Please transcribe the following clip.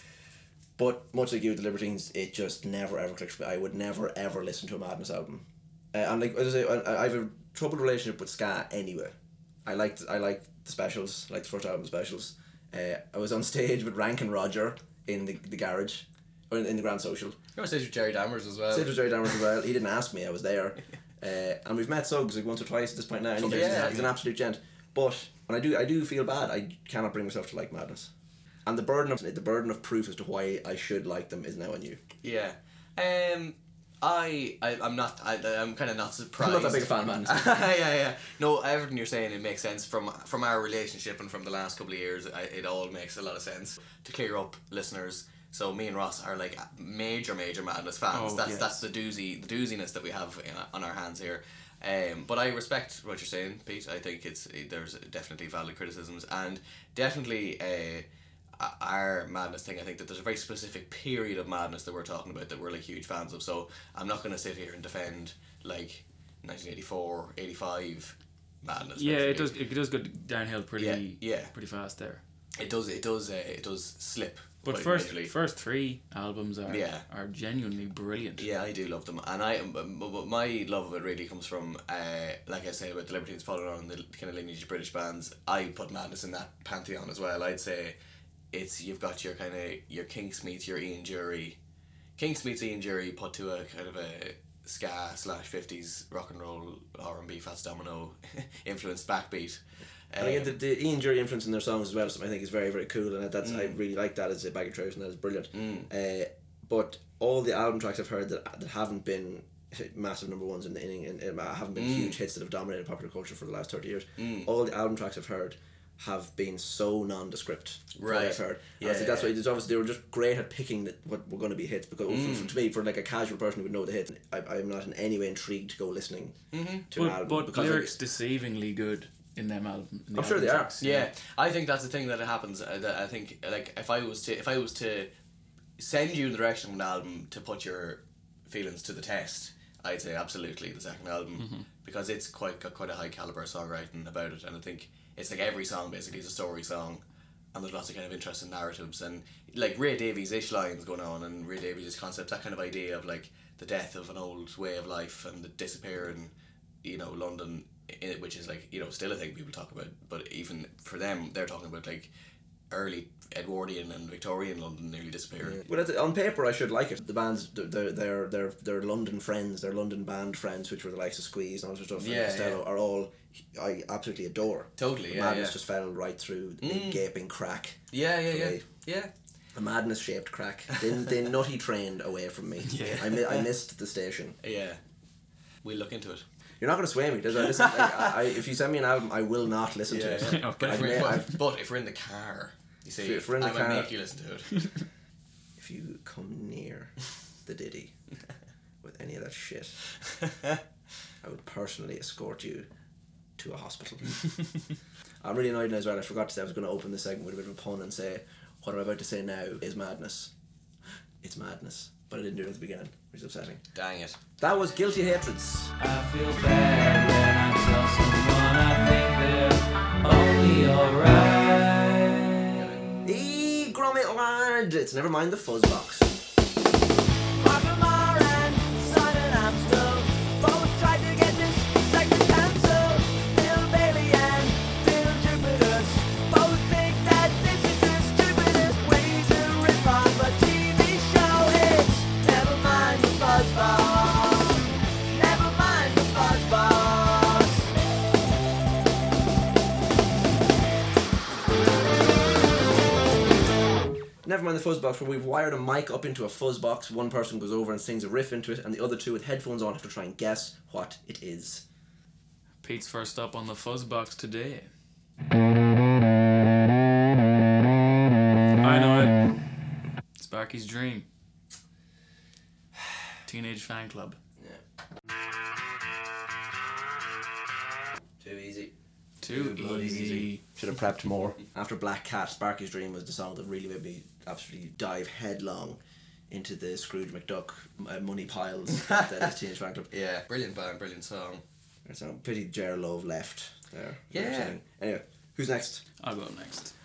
But much like you with the Libertines, it just never ever clicked for me. I would never ever listen to a Madness album. Uh, and like as I say, I, I have a troubled relationship with ska anyway. I liked I liked the specials, like the first album specials. Uh, I was on stage with Ranking Roger in the, the garage, or in, in the Grand Social. You were stage with Jerry Dammers as well. Stage with Jerry Dammers as well. He didn't ask me. I was there, uh, and we've met Suggs like once or twice at this point now. And he's, Yeah. he's an absolute gent. But when I do, I do feel bad. I cannot bring myself to like Madness, and the burden of the burden of proof as to why I should like them is now on you. Yeah. Um, I, I I'm not. I, I'm kind of not surprised. I'm not that big a fan of Madness. yeah, yeah. No, everything you're saying it makes sense from from our relationship and from the last couple of years. I, it all makes a lot of sense. To clear up, listeners. So me and Ross are like major, major Madness fans. Oh, that's yes. that's the doozy, the dooziness that we have in, on our hands here. Um, but I respect what you're saying, Pete. I think it's there's definitely valid criticisms and definitely a. our madness thing, I think that there's a very specific period of madness that we're talking about that we're like huge fans of. So I'm not going to sit here and defend like 1984, 85 madness. Yeah, it does. It does go downhill pretty. Yeah, yeah. Pretty fast there. It does. It does. Uh, it does slip. But first, majorly. first three albums are Yeah. are genuinely brilliant. Yeah, I do love them, and I but- but my love of it really comes from, uh, like I say about the Libertines following on the kind of lineage of British bands. I put Madness in that pantheon as well. I'd say it's you've got your kind of your Kinks meets your Ian Dury, Kinks meets Ian Dury put to a kind of a ska slash fifties rock and roll R and B Fats Domino influenced backbeat. And Uh, again, the, the Ian Dury influence in their songs as well, something I think is very, very cool, and that's I mm. really like that as a bag of trousers, and that is brilliant. Mm. Uh, but all the album tracks I've heard that that haven't been massive number ones in the inning, and, uh, and haven't been mm. huge hits that have dominated popular culture for the last thirty years. All the album tracks I've heard have been so nondescript. from what Right. I've heard. Yeah, Yeah, I think that's yeah. why. There's obviously they were just great at picking the, what were going to be hits because for, to me, for like a casual person who would know the hit, I, I'm not in any way intrigued to go listening mm-hmm. to an album. but because lyrics deceivingly good in them album. in the I'm sure album they are. tracks. Yeah, I think that's the thing that happens. Uh, that I think like if I was to if I was to send you in the direction of an album to put your feelings to the test, I'd say absolutely the second album because it's quite got quite a high caliber songwriting about it, and I think it's like every song basically is a story song. And there's lots of kind of interesting narratives and like Ray Davies ish lines going on and Ray Davies' concept, that kind of idea of like the death of an old way of life and the disappearing, you know, London, in it, which is like you know still a thing people talk about. But even for them, they're talking about like early Edwardian and Victorian London nearly disappearing. Well, on paper, I should like it. The bands, their their their their London friends, their London band friends, which were the likes of Squeeze and all sorts of stuff, Yeah, Costello, yeah. are all I absolutely adore. Totally, yeah, Madness yeah. just fell right through a mm. gaping crack, Yeah, yeah, yeah, Right. yeah. a madness shaped crack. They, they nutty trained away from me. Yeah. I, mi- I missed the station. Yeah, we'll look into it. You're not going to sway me. There's I listen, like, I, I, if you send me an album, I will not listen to it. Okay. Oh, but if, we're, but, but if we're in the car, you see, If we're in the I car- make you listen to it. If you come near the Diddy with any of that shit, I would personally escort you to a hospital. I'm really annoyed now as well. I forgot to say I was going to open the segment with a bit of a pun and say what I'm about to say now is madness. It's madness, but I didn't do it at the beginning, which is upsetting. Dang it. That was guilty hatreds. I feel bad when I tell someone I think they're only alright. E grommet lad. It's never mind the fuzz Never mind the fuzz box, where we've wired a mic up into a fuzz box. One person goes over and sings a riff into it, and the other two with headphones on have to try and guess what it is. Pete's first up on the Fuzzbox today. I know it. Sparky's Dream. Teenage Fanclub. Yeah. Too easy. Too bloody easy. Should have prepped more. After Black Cat, Sparky's Dream was the song that really made me absolutely dive headlong into the Scrooge McDuck uh, money piles that is Teenage Fanclub. Yeah, brilliant band, brilliant song. It's a pity Ger Love left there. Yeah. Anyway, who's next? I'll go next.